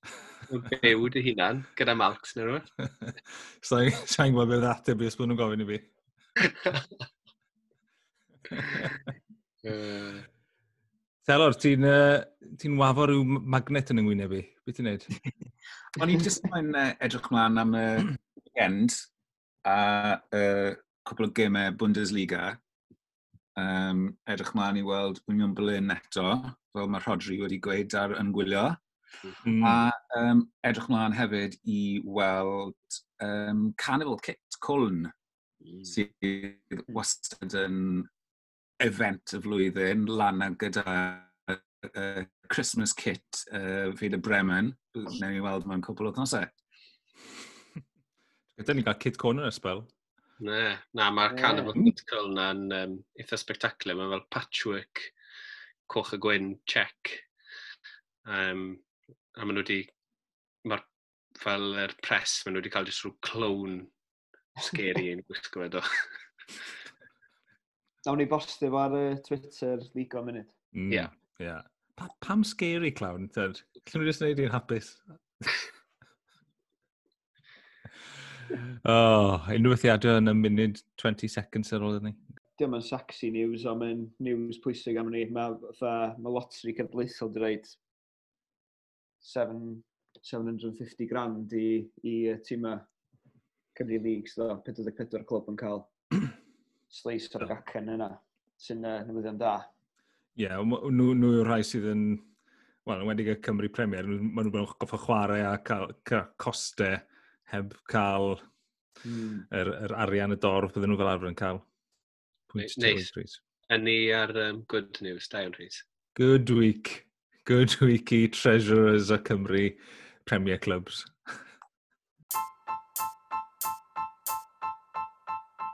byw dy hunan gyda Malks neu rhywbeth. Sa'n so, gwybod beth ateb i os bod nhw'n gofyn i fi. uh, Delor, ti'n uh, ti wafo rhyw magnet yn yngwyneb i. Beth ti'n neud? O'n i'n jyst yn uh, edrych mlaen am y uh, weekend a uh, cwbl o gymau Bundesliga. Um, edrych mlaen i weld Union Berlin eto, fel mae Rodri wedi gweud ar yngwylio. Mm. A um, edrych mlaen hefyd i weld um, Carnival Kit Cwln, mm. sydd wastad yn event y flwyddyn, lan gyda uh, Christmas kit uh, fyd y Bremen. Newn ni weld mewn cwbl o ddnosau. Ydyn ni gael Kid Corner ysbel. Ne, na, mae'r yeah. Carnival Musical na'n um, eitha spectacular. Mae'n fel patchwork, coch y gwyn, check. Um, a maen nhw wedi... Mae'r fel yr er pres, maen nhw wedi cael jyst rhyw clown scary yn gwisgo fe do. Nawn ni bostio fo ar uh, Twitter ddigon munud. Mm, yeah. yeah. Pa, pam scary clown? Llyn nhw jyst wneud i'n hapus. oh, unrhyw wethiadau yn y munud 20 seconds ar ôl ni. Diolch yn sexy news, ond mae'n news pwysig am ni. Mae ma, ma lotri cydlaethol di reid 7, 750 grand i, i tîmau Cymru Leagues, so 44 clwb yn cael. sleis o'r gacen yna, sy'n uh, newyddion da. Ie, yeah, nhw, nhw yw'r rhai sydd yn, wel, yn wedi y Cymru Premier, maen nhw'n goffa chwarae a cael, cael costau heb cael mm. yr, yr arian y dorf bydden nhw fel arfer yn cael. Neis. Yn ni ar um, good news, da iawn, Rhys. Good week. Good week i Treasurers a Cymru Premier Clubs.